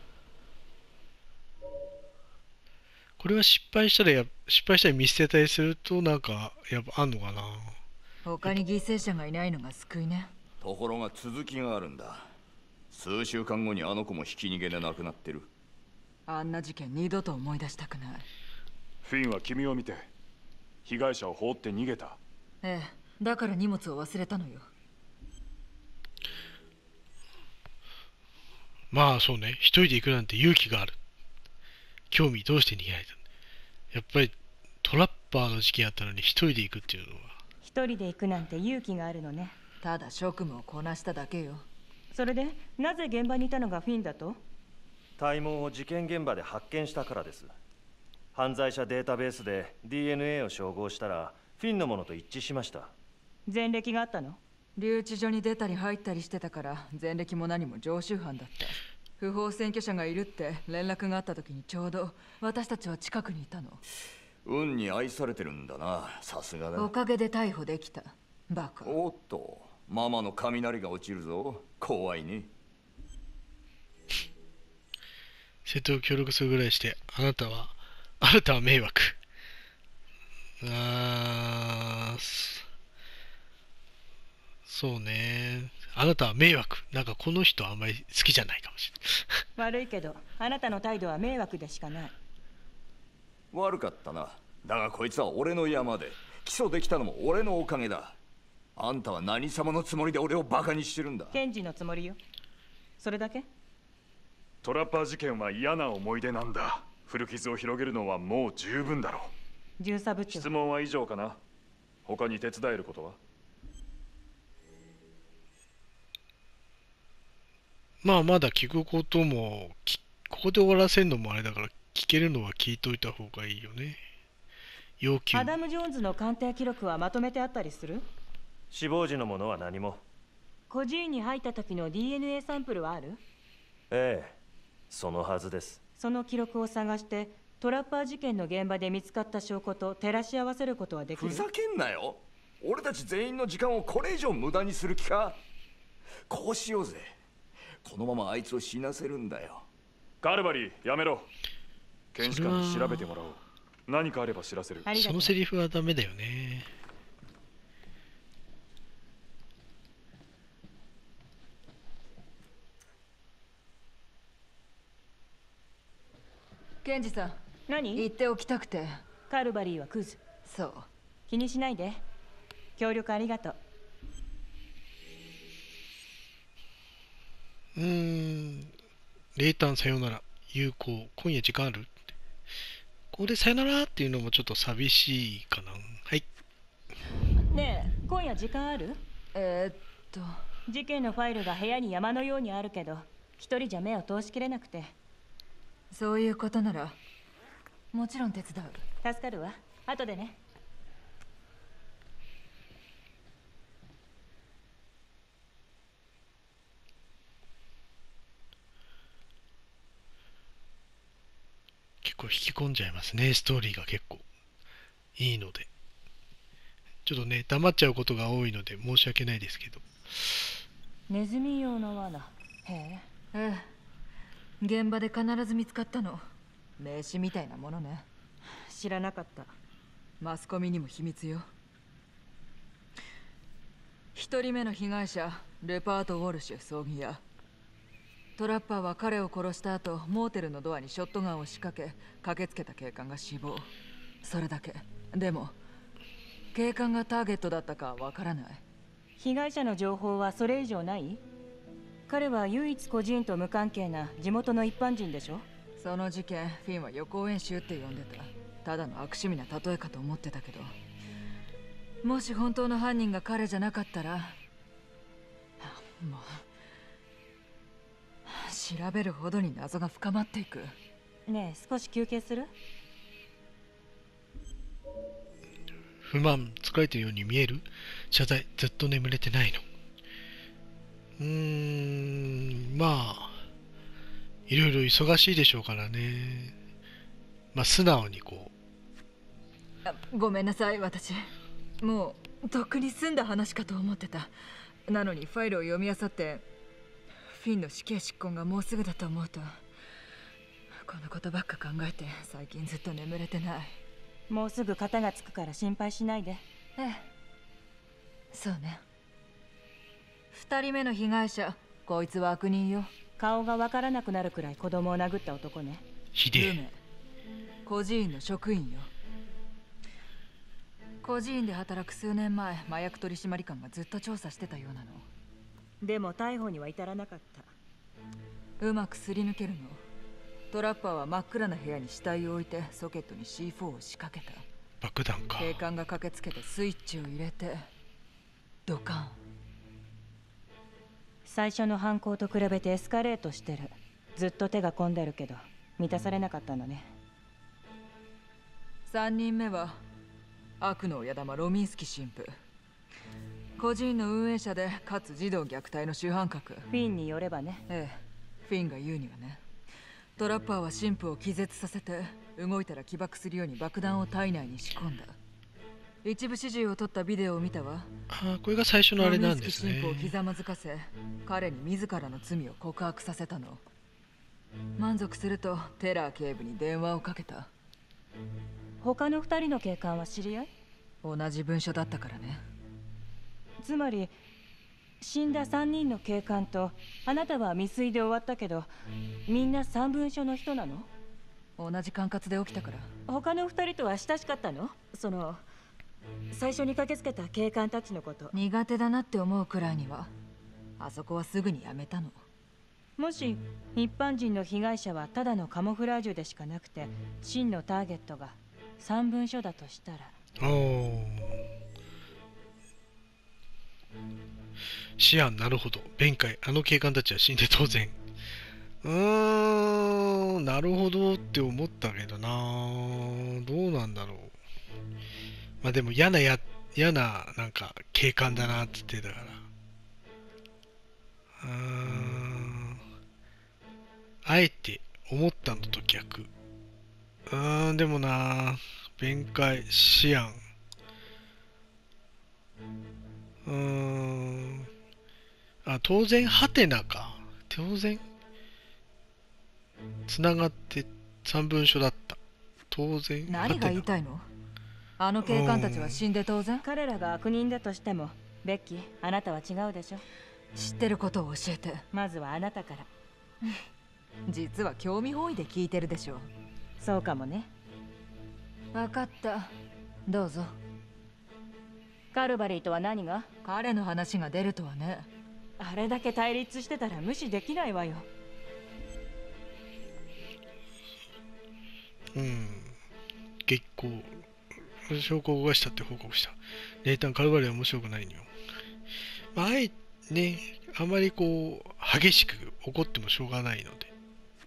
失敗したらや失敗したり見捨てたりするとなんかやっぱあんのかな。他に犠牲者がいないのが救いね。ところが続きがあるんだ。数週間後にあの子もひき逃げで亡くなってる。あんな事件二度と思い出したくない。フィンは君を見て被害者を放って逃げた。ええだから荷物を忘れたのよ。まあそうね、一人で行くなんて勇気がある。興味どうして逃げられたやっぱりトラッパーの事件あったのに一人で行くっていうのは。一人で行くなんて勇気があるのね。ただ職務をこなしただけよ。それでなぜ現場にいたのがフィンだと？体毛を事件現場で発見したからです。犯罪者データベースで DNA を照合したらフィンのものと一致しました。前歴があったの？留置所に出たり入ったりしてたから前歴も何も常習犯だった不法占拠者がいるって連絡があった時にちょうど私たちは近くにいたの。運に愛されてるんだなさすがだ。おかげで逮捕できた。バカ。おっとママの雷が落ちるぞ。怖いね。瀬戸を協力するぐらいしてあなたはあなたは迷惑。あーそうねあなたは迷惑。なんかこの人あんまり好きじゃないかもしれない。悪いけどあなたの態度は迷惑でしかない。悪かったな。だがこいつは俺の山で。起訴できたのも俺のおかげだ。あんたは何様のつもりで俺をバカにしてるんだ。検事のつもりよ。それだけ？トラッパー事件は嫌な思い出なんだ。古傷を広げるのはもう十分だろう。巡査部長。質問は以上かな。他に手伝えることは？まあまだ聞くこともここで終わらせるのもあれだから聞けるのは聞いといた方がいいよね。要求。アダム・ジョーンズの鑑定記録はまとめてあったりする？死亡時のものは何も。孤児院に入った時の DNA サンプルはある？ええ。そのはずです。その記録を探してトラッパー事件の現場で見つかった証拠と照らし合わせることはできる？ふざけんなよ。俺たち全員の時間をこれ以上無駄にする気か？こうしようぜこのままあいつを死なせるんだよ。カルバリーやめろ。検視官に調べてもらおう。何かあれば知らせる。そのセリフはダメだよね。検事さん何？言っておきたくて。カルバリーはクズ。そう。気にしないで。協力ありがとううーん。レータンさよなら。有効。今夜時間ある？ここでさよならっていうのもちょっと寂しいかな。はい。ねえ今夜時間ある？えー、っと事件のファイルが部屋に山のようにあるけど一人じゃ目を通しきれなくて。そういうことならもちろん手伝う。助かるわ。後でね構引き込んじゃいますね。ストーリーが結構いいので。ちょっとね黙っちゃうことが多いので申し訳ないですけど。ネズミ用の罠。へえ。ええ。現場で必ず見つかったの。名刺みたいなものね。知らなかった。マスコミにも秘密よ。一人目の被害者レパート・ウォルシュ葬儀屋トラッパーは彼を殺した後モーテルのドアにショットガンを仕掛け駆けつけた警官が死亡。それだけ。でも警官がターゲットだったかわからない。被害者の情報はそれ以上ない？彼は唯一個人と無関係な地元の一般人でしょ？その事件フィンは予行演習って呼んでた。ただの悪趣味な例えかと思ってたけど。もし本当の犯人が彼じゃなかったらもう調べるほどに謎が深まっていく。ねえ少し休憩する？不満疲れてるように見える？謝罪ずっと眠れてないの？うーんまあいろいろ忙しいでしょうからね。まあ素直にこう。ごめんなさい私。もうとっくに済んだ話かと思ってた。なのにファイルを読み漁ってフィンの死刑執行がもうすぐだと思うとこのことばっか考えて最近ずっと眠れてない。もうすぐ肩がつくから心配しないで。ええ。そうね。二人目の被害者こいつは悪人よ。顔がわからなくなるくらい子供を殴った男ね。ひでえ。孤児院の職員よ。孤児院で働く数年前麻薬取締官がずっと調査してたようなのでも逮捕には至らなかった。うまくすり抜けるの？トラッパーは真っ暗な部屋に死体を置いてソケットに C4 を仕掛けた。爆弾か。警官が駆けつけてスイッチを入れてドカン。最初の犯行と比べてエスカレートしてる。ずっと手が込んでるけど満たされなかったのね。3人目は悪の親玉ロミンスキ神父個人の運営者でかつ児童虐待の主犯格。フィンによればね。ええ。フィンが言うにはね。トラッパーは神父を気絶させて動いたら起爆するように爆弾を体内に仕込んだ。一部始終を撮ったビデオを見たわ。あこれが最初のあれなんですね。神父をひざまずかせ彼に自らの罪を告白させたの。満足するとテラー警部に電話をかけた。他の二人の警官は知り合い？同じ文書だったからねつまり死んだ3人の警官とあなたは未遂で終わったけどみんな三文書の人なの？同じ管轄で起きたから。他の2人とは親しかったの？その最初に駆けつけた警官たちのこと。苦手だなって思うくらいにはあそこはすぐにやめたの。もし一般人の被害者はただのカモフラージュでしかなくて真のターゲットが三文書だとしたら。おおシアンなるほど。弁解。あの警官たちは死んで当然。うーんなるほどって思ったけどな。どうなんだろう。まあでも嫌なや嫌ななんか警官だなって言ってたから。うーん。あえて思ったのと逆。うーんでもな。弁解シアン。うーん。あ当然ハテナか。当然つながって三文書だった。当然何が言いたいの？あの警官たちは死んで当然？彼らが悪人だとしてもベッキーあなたは違うでしょ。知ってることを教えて。まずはあなたから。実は興味本位で聞いてるでしょ。そうかもね。分かった。どうぞ。カルバリーとは何が？彼の話が出るとはねあれだけ対立してたら無視できないわよ。うん。結構証拠を動かしたって報告した。ネイタン・カルバリーは面白くないのよ。まああえねあまりこう激しく怒ってもしょうがないので。